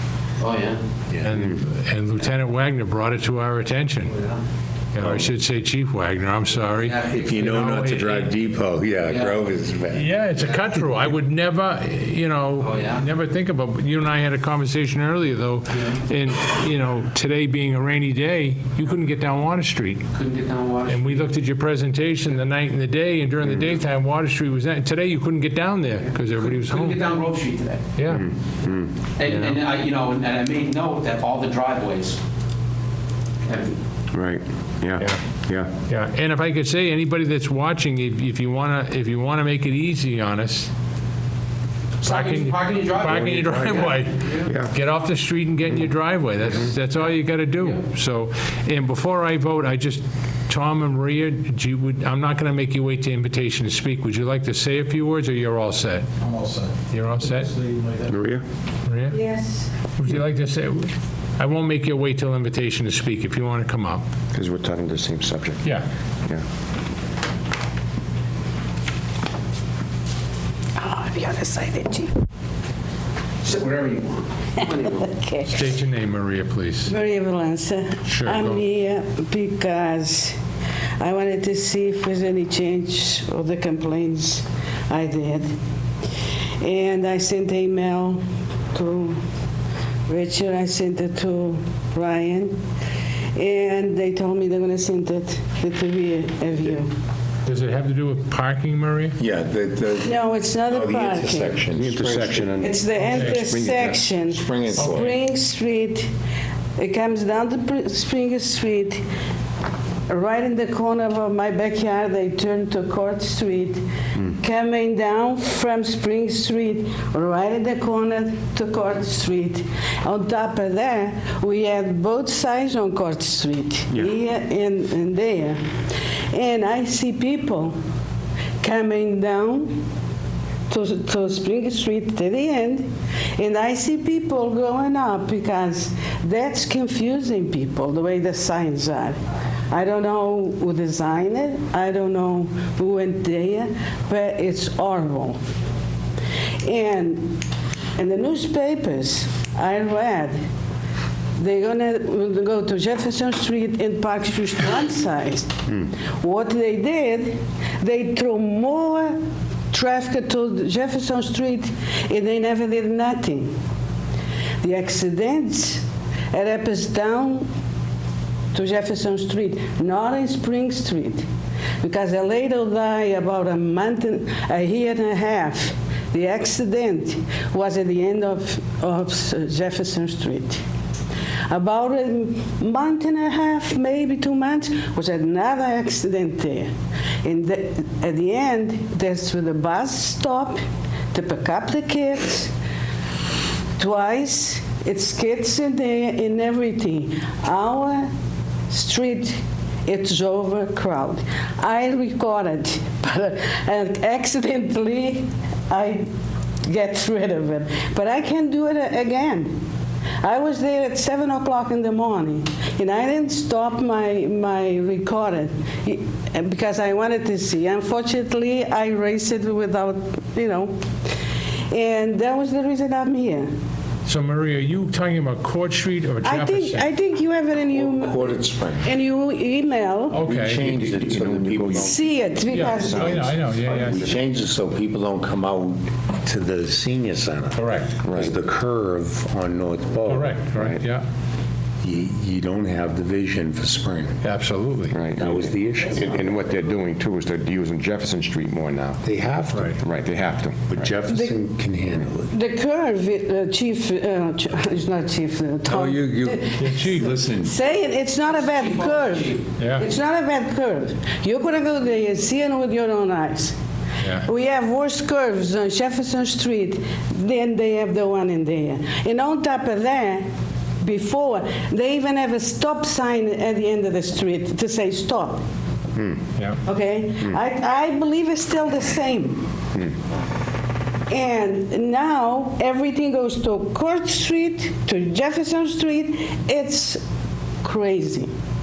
Oh, yeah. And and Lieutenant Wagner brought it to our attention. Oh. Or I should say Chief Wagner, I'm sorry. If you know not to it- drive depot, yeah, Grove is bad. Yeah, it's a cut through. I would never, you know, Oh, yeah. never think about, but you and I had a conversation earlier, though, and, you know, today being a rainy day, you couldn't get down Water Street. Couldn't get down Water And we looked at your presentation the night and the day, and during the Mm. daytime, Water Street was, that- today you couldn't get down there because everybody was Couldn't Mm. get home. down Grove Street today. Yeah. And, and I, you know, and I made note that all the driveways have, Right, Yeah. yeah, yeah. Yeah, and if I could say, anybody that's watching, if if you want to, if you want to make it easy on us. Parking- parking your driveway. Parking your driveway. Yeah. Mm-hmm. Get off the street and get in your driveway. That's, that's all you got to do. So, and before I vote, I just, Tom and Maria, do you, would- I'm not going to make you wait to invitation to speak. Would you like to say a few words, or you're all set? I'm all set. You're all set, Maria? Maria? Yes. Would you like to say, I won't make you wait till invitation to speak if you want to come up. Because we're talking the same subject, Yeah. yeah. I'll be on the side of you. sit wherever you want. Okay. State your name, Maria, please. Maria Valença. Sure, go. I'm here because I wanted to see if there's any change of the complaints I did. And I sent email to Richard, I sent it to Ryan, and they told me they're gonna send it to the three of you. Does it have to do with parking, Maria? Yeah, the, the, No, it's not oh, a the parking. intersection. The intersection and, It's the intersection. Spring and Floyd. Spring Street. It comes down to Pr- Spring Street, right in the corner of my backyard, I turn to Court Street. Coming down from Spring Street, right in the corner to Court Street. On top of that, we had both sides on Court Street, here and and there. And I see people coming down to, to Spring Street to the end, and I see people going up because that's confusing people the way the signs are. I don't know who designed it, I don't know who went there, but it's horrible. And in the newspapers, I read they're gonna will go to Jefferson Street and Park Street to one side. What they did, they threw more traffic to Jefferson Street and they never did nothing. The accidents it happens down to Jefferson Street, not in Spring Street. Because a lady died about a month, and- a year and a half. The accident was at the end of, of Jefferson Street. About a month and a half, maybe two months, was another accident there. And the, at the end, that's where the bus stopped to pick up the kids twice. It's kids in there and everything. Our street, it's overcrowded. I recorded, but and accidentally I get rid of it. But I can do it again. I was there at seven o'clock in the morning, and I didn't stop my my recording eh, because I wanted to see. Unfortunately, I raced it without, you know. And that was the reason I'm here. So Maria, are you talking about Court Street or I think, Jefferson? I think you have it in your, Quartered Spring. in your email. We Okay. changed it so that people don't. See it Yeah, because, I know, I know, yeah, We yeah. changed it so people don't come out to the senior center. Correct. Because the curve on North Bow. Correct, right, yeah, You, you don't have the vision for spring. absolutely. right. That was the issue. And and what they're doing too is they're using Jefferson Street more now. They have to, Right, they have to. but Jefferson can handle it. the curve, uh, chief, uh, ch- it's not chief, uh, Tom. Oh, you, listen. Say it, it's not a bad curve. Yeah. It's not a bad curve. You're gonna go there and see it with your own eyes. Yeah. We have worse curves on Jefferson Street than they have the one in there. And on top of that, before, they even have a stop sign at the end of the street to say stop. Yeah. Okay? I, I believe it's still the same. And now everything goes to Court Street, to Jefferson Street. It's crazy.